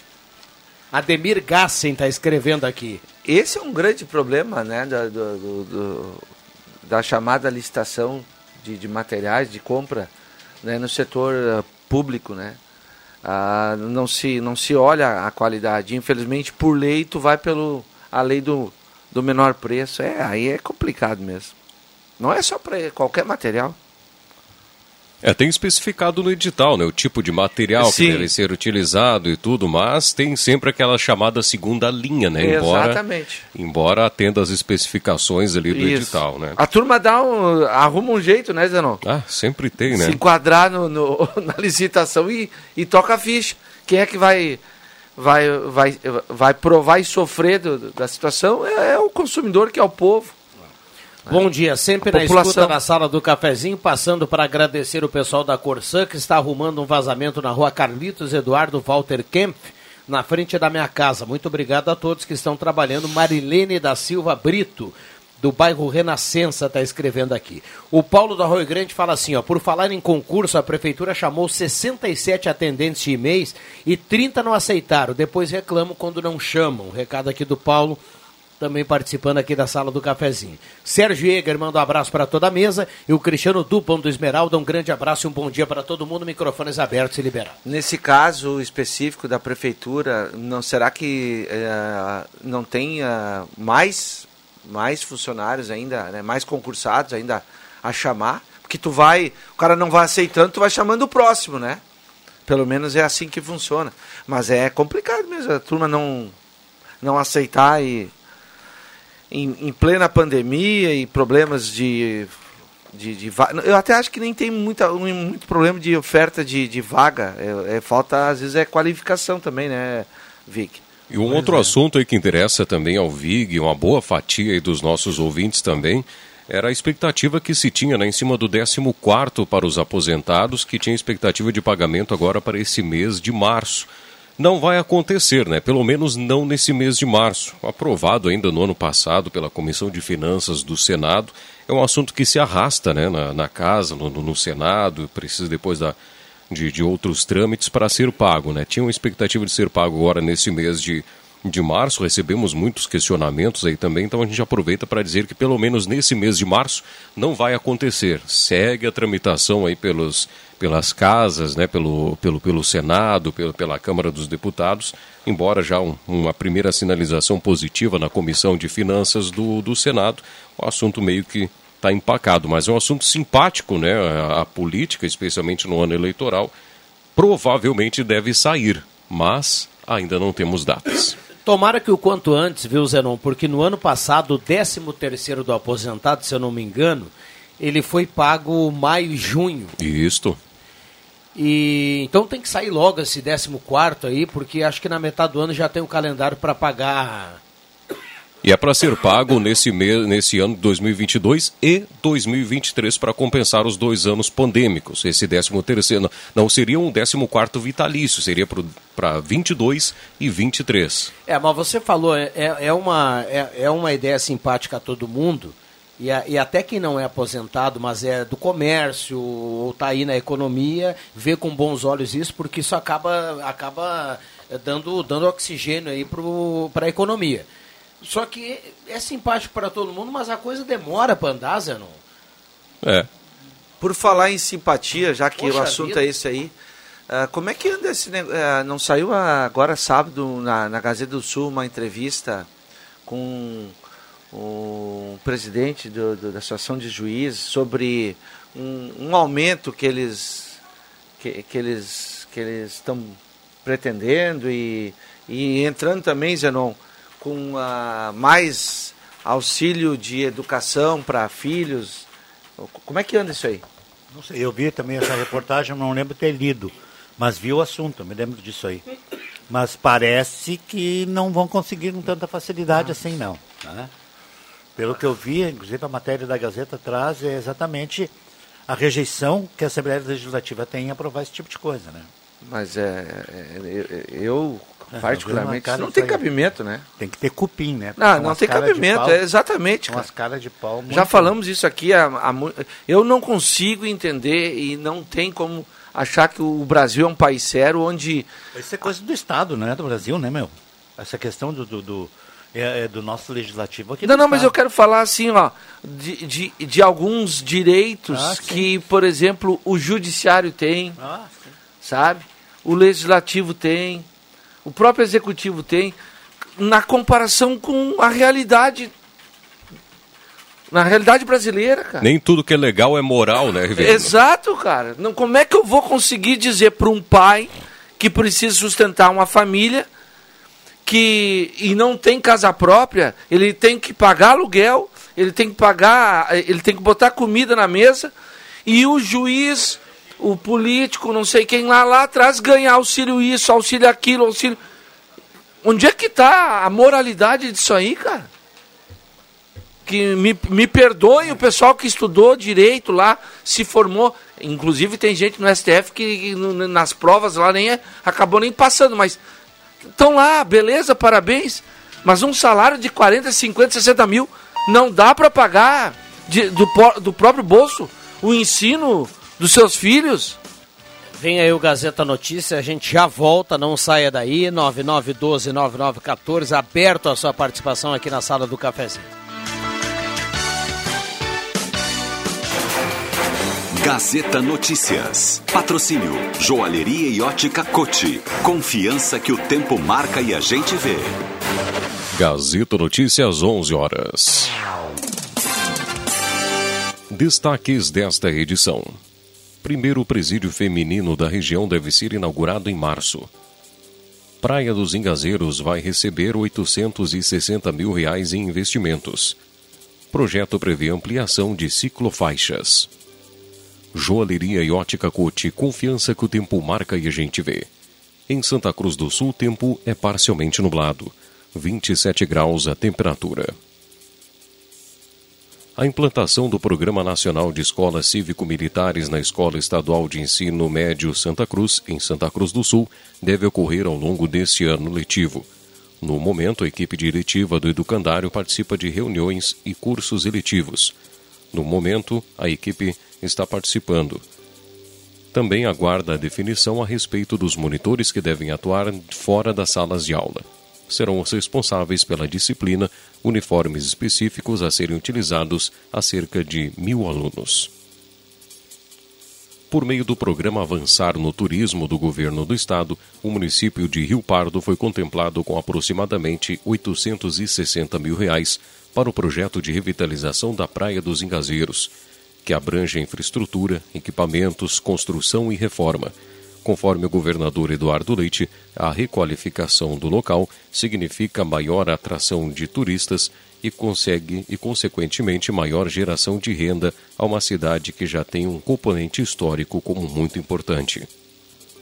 Ademir Gassen está escrevendo aqui. Esse é um grande problema, né, do- do- do- da chamada licitação de, de materiais de compra né, no setor eh, público, né? Ah, não, se, não se olha a qualidade. Infelizmente, por lei, tu vai pelo a lei do, do menor preço. É, aí é complicado mesmo. Não é só para qualquer material. É, tem especificado no edital, né? O tipo de material Sim. que deve ser utilizado e tudo, mas tem sempre aquela chamada segunda linha, né? Embora, Exatamente. embora atenda as especificações ali do Isso. edital, né? A turma dá um, arruma um jeito, né, Zenon? Ah, sempre tem, né? se enquadrar no, no- na licitação e, e toca a ficha. Quem é que vai, vai, vai, vai provar e sofrer do- da situação é, é o consumidor, que é o povo. Bom dia, sempre A na população. escuta na sala do cafezinho, passando para agradecer o pessoal da Corsã que está arrumando um vazamento na rua Carlitos Eduardo Walter Kempf, na frente da minha casa. Muito obrigado a todos que estão trabalhando. Marilene da Silva Brito, do bairro Renascença, está escrevendo aqui. O Paulo do Arroio Grande fala assim, ó, por falar em concurso, a prefeitura chamou 67 atendentes de e-mails e 30 não aceitaram. Depois reclamam quando não chamam. Recado aqui do Paulo também participando aqui da sala do cafezinho. Sérgio Eger manda um abraço para toda a mesa e o Cristiano Dupont do Esmeralda, um grande abraço e um bom dia para todo mundo. Microfones abertos e liberados. Nesse caso específico da prefeitura, não será que eh, não tem eh, mais, mais funcionários ainda, né, mais concursados ainda a chamar? Porque tu vai, o cara não vai aceitando, tu vai chamando o próximo, né? Pelo menos é assim que funciona. Mas é complicado mesmo, a turma não, não aceitar e em, em plena pandemia e problemas de, de, de Eu até acho que nem tem muita, muito problema de oferta de, de vaga. É, é falta, às vezes, é qualificação também, né, Vic? E um outro assunto aí que interessa também ao VIG, uma boa fatia aí dos nossos ouvintes também, era a expectativa que se tinha né, em cima do 14º para os aposentados, que tinha expectativa de pagamento agora para esse mês de março. Não vai acontecer, né? Pelo menos não nesse mês de março. Aprovado ainda no ano passado pela Comissão de Finanças do Senado. É um assunto que se arrasta né, na, na casa, no, no Senado, precisa depois da, de, de outros trâmites para ser pago. Né? Tinha uma expectativa de ser pago agora nesse mês de, de março, recebemos muitos questionamentos aí também, então a gente aproveita para dizer que pelo menos nesse mês de março não vai acontecer. Segue a tramitação aí pelos, pelas casas, né? pelo, pelo, pelo Senado, pelo, pela Câmara dos Deputados, embora já um- uma primeira sinalização positiva na Comissão de Finanças do, do Senado, o assunto meio que está empacado, mas é um assunto simpático, né? A, a política, especialmente no ano eleitoral, provavelmente deve sair, mas ainda não temos datas. Tomara que o quanto antes, viu, Zenon? Porque no ano passado, o 13 terceiro do aposentado, se eu não me engano, ele foi pago maio e junho. Isto. E então tem que sair logo esse 14 aí, porque acho que na metade do ano já tem o calendário para pagar. E é para ser pago nesse, mês, nesse ano de 2022 e 2023 para compensar os dois anos pandêmicos. Esse 13 terceiro não seria um 14 vitalício, seria para 22 e 23. É, mas você falou, é, é, uma, é, é uma ideia simpática a todo mundo, e, a, e, até quem não é aposentado, mas é do comércio ou está aí na economia, vê com bons olhos isso, porque isso acaba, acaba dando, dando oxigênio aí para a economia. Só que é simpático para todo mundo, mas a coisa demora para andar, Zenon. É. Por falar em simpatia, já que Poxa o assunto vida. é esse aí, uh, como é que anda esse negócio? Uh, não saiu agora sábado na, na Gazeta do Sul uma entrevista com o presidente do, do, da Associação de Juízes sobre um, um aumento que eles que, que eles que eles estão pretendendo e, e entrando também, Zenon, com uh, mais auxílio de educação para filhos. Como é que anda isso aí? Não sei, eu vi também essa reportagem, não lembro ter lido, mas vi o assunto, me lembro disso aí. Mas parece que não vão conseguir com tanta facilidade assim, não. Né? Pelo que eu vi, inclusive a matéria da Gazeta traz é exatamente a rejeição que a Assembleia Legislativa tem em aprovar esse tipo de coisa, né? Mas é, é eu, particularmente, não tem cabimento, né? Tem que ter cupim, né? Não, não tem cabimento, pau, é exatamente. Umas caras de pau. Muito... Já falamos isso aqui, há, há, eu não consigo entender e não tem como achar que o Brasil é um país sério onde... Isso é coisa do Estado, não é do Brasil, né, meu? Essa questão do, do, do é, é do nosso legislativo aqui. Não, não, mas eu quero falar assim, ó, de, de, de alguns direitos ah, que, por exemplo, o judiciário tem, ah, sabe? O legislativo tem, o próprio executivo tem, na comparação com a realidade na realidade brasileira, cara. Nem tudo que é legal é moral, né, Rivelino? Exato, cara. Não, como é que eu vou conseguir dizer para um pai que precisa sustentar uma família que e não tem casa própria, ele tem que pagar aluguel, ele tem que pagar, ele tem que botar comida na mesa e o juiz, o político, não sei quem lá lá atrás ganha auxílio isso, auxílio aquilo, auxílio. Onde é que está a moralidade disso aí, cara? Que me, me perdoe o pessoal que estudou direito lá, se formou. Inclusive tem gente no STF que nas provas lá nem é, acabou nem passando, mas estão lá, beleza, parabéns. Mas um salário de 40, 50, 60 mil não dá para pagar de, do, do próprio bolso o ensino dos seus filhos. Vem aí o Gazeta Notícia, a gente já volta, não saia daí, 9912-9914, aberto a sua participação aqui na sala do cafezinho. Gazeta Notícias. Patrocínio Joalheria e Ótica Cote. Confiança que o tempo marca e a gente vê. Gazeta Notícias 11 horas. Destaques desta edição. Primeiro presídio feminino da região deve ser inaugurado em março. Praia dos Engazeiros vai receber 860 mil reais em investimentos. Projeto prevê ampliação de ciclofaixas. Joalheria e ótica Cote, confiança que o tempo marca e a gente vê. Em Santa Cruz do Sul, o tempo é parcialmente nublado. 27 graus a temperatura. A implantação do Programa Nacional de Escolas Cívico-Militares na Escola Estadual de Ensino Médio Santa Cruz, em Santa Cruz do Sul, deve ocorrer ao longo deste ano letivo. No momento, a equipe diretiva do Educandário participa de reuniões e cursos eletivos. No momento, a equipe está participando. Também aguarda a definição a respeito dos monitores que devem atuar fora das salas de aula. Serão os responsáveis pela disciplina, uniformes específicos a serem utilizados a cerca de mil alunos. Por meio do programa Avançar no Turismo do Governo do Estado, o município de Rio Pardo foi contemplado com aproximadamente 860 mil reais para o projeto de revitalização da Praia dos Engazeiros, que abrange infraestrutura, equipamentos, construção e reforma. Conforme o governador Eduardo Leite, a requalificação do local significa maior atração de turistas e consegue e consequentemente maior geração de renda a uma cidade que já tem um componente histórico como muito importante.